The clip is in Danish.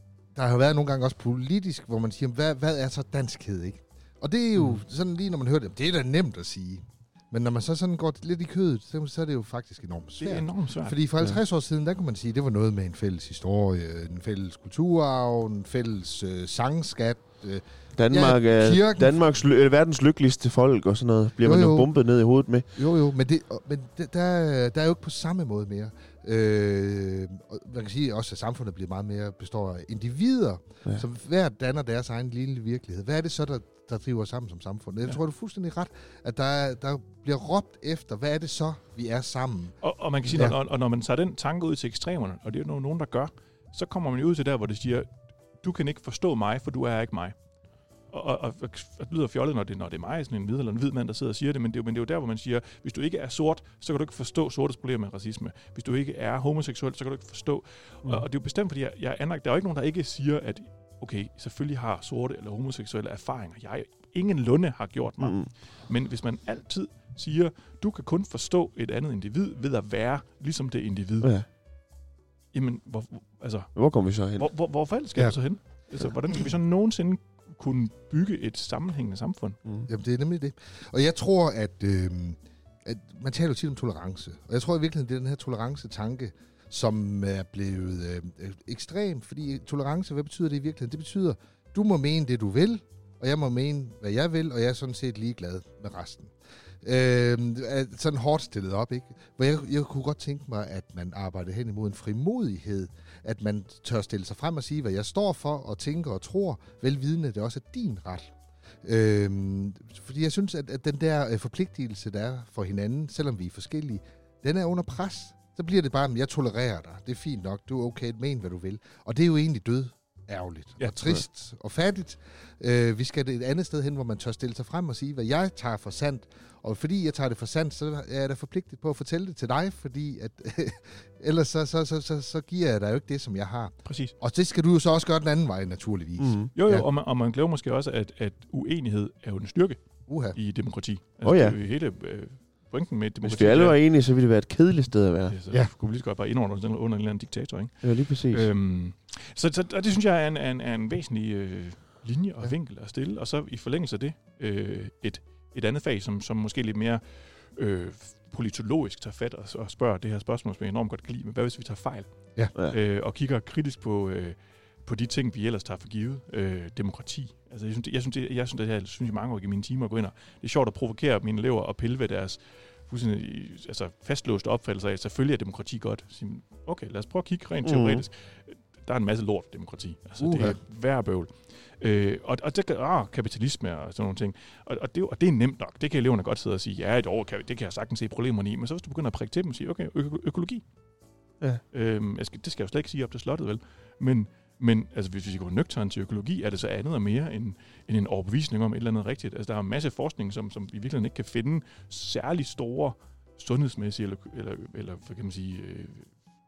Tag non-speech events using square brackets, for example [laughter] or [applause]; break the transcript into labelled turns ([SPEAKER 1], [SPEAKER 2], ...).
[SPEAKER 1] der har været nogle gange også politisk, hvor man siger, hvad, hvad er så danskhed, ikke? Og det er jo
[SPEAKER 2] Mm.
[SPEAKER 1] sådan lige, når man hører det, det er da nemt at sige. Men når man så sådan går lidt i kødet, så, så er det jo faktisk enormt
[SPEAKER 3] det
[SPEAKER 1] svært.
[SPEAKER 3] er enormt svært.
[SPEAKER 1] Fordi for 50 år siden, der kunne man sige, at det var noget med en fælles historie, en fælles kulturarv, en fælles øh, sangskat. Øh,
[SPEAKER 2] Danmark
[SPEAKER 1] Ja,
[SPEAKER 2] er
[SPEAKER 1] kirken-
[SPEAKER 2] Danmarks, øh, verdens lykkeligste folk og sådan noget. Bliver
[SPEAKER 1] Jo,
[SPEAKER 2] man jo
[SPEAKER 1] jo.
[SPEAKER 2] bumpet ned i hovedet med.
[SPEAKER 1] jo, jo, men, det, men det, der, der er jo ikke på samme måde mere. Øh, og man kan sige også, at samfundet bliver meget mere består af individer,
[SPEAKER 2] Ja.
[SPEAKER 1] som hver danner deres egen lille virkelighed. Hvad er det så, der, der driver os sammen som samfund? Jeg
[SPEAKER 3] Ja.
[SPEAKER 1] tror, du er fuldstændig ret, at der, er- der bliver råbt efter, hvad er det så, vi er sammen?
[SPEAKER 3] Og, og man kan sige,
[SPEAKER 1] Ja.
[SPEAKER 3] og, og når man tager den tanke ud til ekstremerne, og det er jo nogen, der gør, så kommer man jo ud til der, hvor det siger, du kan ikke forstå mig, for du er ikke mig. Og, og, og, og det lyder fjollet, når det, når det er mig, sådan en hvid eller en hvid mand, der sidder og siger det, men det, er jo- men det er jo der, hvor man siger, hvis du ikke er sort, så kan du ikke forstå sortes problemer med racisme. Hvis du ikke er homoseksuel, så kan du ikke forstå. Mm. Og, og det er jo bestemt, fordi jeg, jeg anerkender, der er jo ikke nogen, der ikke siger, at okay, selvfølgelig har sorte eller homoseksuelle erfaringer. Jeg ingen lunde har gjort mig.
[SPEAKER 2] Mm.
[SPEAKER 3] Men hvis man altid siger, du kan kun forstå et andet individ ved at være ligesom det individ,
[SPEAKER 2] Ja.
[SPEAKER 3] Jamen, hvor, altså,
[SPEAKER 2] Hvor kommer vi så hen?
[SPEAKER 3] hvor, hvor, hvor skal
[SPEAKER 1] Ja.
[SPEAKER 3] du så hen? Altså, hvordan skal vi så nogensinde kunne bygge et sammenhængende samfund?
[SPEAKER 2] Mm.
[SPEAKER 1] Jamen, det er nemlig det. Og jeg tror, at, øh, at man taler jo tit om tolerance. Og jeg tror i virkeligheden, det er den her tolerance-tanke, som er blevet øh, ekstrem. Fordi tolerance, hvad betyder det i virkeligheden? Det betyder, du må mene det, du vil, og jeg må mene, hvad jeg vil, og jeg er sådan set ligeglad med resten. Øh, sådan hårdt stillet op, ikke? Hvor jeg, jeg kunne godt tænke mig, at man arbejdede hen imod en frimodighed, at man tør stille sig frem og sige, hvad jeg står for, og tænker og tror, velvidende, det også er din ret. Øhm, fordi jeg synes, at, at den der øh, forpligtelse, der er for hinanden, selvom vi er forskellige, den er under pres. Så bliver det bare, at jeg tolererer dig. Det er fint nok. Du er okay. Men hvad du vil. Og det er jo egentlig død ærgerligt
[SPEAKER 3] Ja.
[SPEAKER 1] og trist og fattigt. Øh, vi skal et andet sted hen, hvor man tør stille sig frem og sige, hvad jeg tager for sandt. Og fordi jeg tager det for sandt, så er jeg da forpligtet på at fortælle det til dig, fordi at, [laughs] ellers så, så, så, så, så giver jeg dig jo ikke det, som jeg har.
[SPEAKER 3] Præcis.
[SPEAKER 1] Og det skal du jo så også gøre den anden vej, naturligvis.
[SPEAKER 2] Mm.
[SPEAKER 3] Jo, jo,
[SPEAKER 1] Ja.
[SPEAKER 3] og, man, og man glemmer måske også, at, at uenighed er jo en styrke
[SPEAKER 1] Uha.
[SPEAKER 3] i demokrati. Altså,
[SPEAKER 2] Åh, ja.
[SPEAKER 3] Det er jo hele øh, pointen med demokrati.
[SPEAKER 2] Hvis vi alle
[SPEAKER 3] er-
[SPEAKER 2] var enige, så ville det være et kedeligt sted at være.
[SPEAKER 3] Ja, så
[SPEAKER 1] Ja.
[SPEAKER 3] kunne vi lige så godt bare indordne os under en eller anden diktator, ikke?
[SPEAKER 2] Ja, lige præcis.
[SPEAKER 3] Øhm, så, så og det synes jeg er en, er en, er en væsentlig øh, linje og
[SPEAKER 1] Ja.
[SPEAKER 3] ja. vinkel at stille. Og så i forlængelse af det, øh, et, et andet fag, som, som måske lidt mere øh, politologisk tager fat og, og spørger det her spørgsmål, som jeg enormt godt kan lide. Men hvad hvis vi tager fejl?
[SPEAKER 1] Ja.
[SPEAKER 3] Øh, og kigger kritisk på, øh, på de ting, vi ellers tager for givet. Øh, demokrati. Altså, jeg synes, det, jeg synes, det, jeg synes, det her, synes i mange år i mine timer at gå ind og det er sjovt at provokere mine elever og pille ved deres fuldstændig altså fastlåste opfattelse af, at selvfølgelig er demokrati godt. Så okay, lad os prøve at kigge rent
[SPEAKER 2] Mhm.
[SPEAKER 3] teoretisk. Der er en masse lort i demokrati. Altså, det
[SPEAKER 1] Uha.
[SPEAKER 3] er værre bøvl. Øh, og, og det, ah, kapitalisme og sådan nogle ting. Og, og, det, og det er nemt nok. Det kan eleverne godt sidde og sige, ja, et år, kan, det kan jeg sagtens se problemerne i. Men så hvis du begynder at prikke til dem og sige, okay, øko, økologi.
[SPEAKER 2] Ja.
[SPEAKER 3] Øhm, jeg skal, det skal jeg jo slet ikke sige op til slottet, vel? Men, men altså, hvis vi går nøgtern til økologi, er det så andet og mere end, end en overbevisning om et eller andet rigtigt. Altså, der er en masse forskning, som, som vi virkelig ikke kan finde særlig store sundhedsmæssige, eller, eller, eller hvad kan man sige, øh,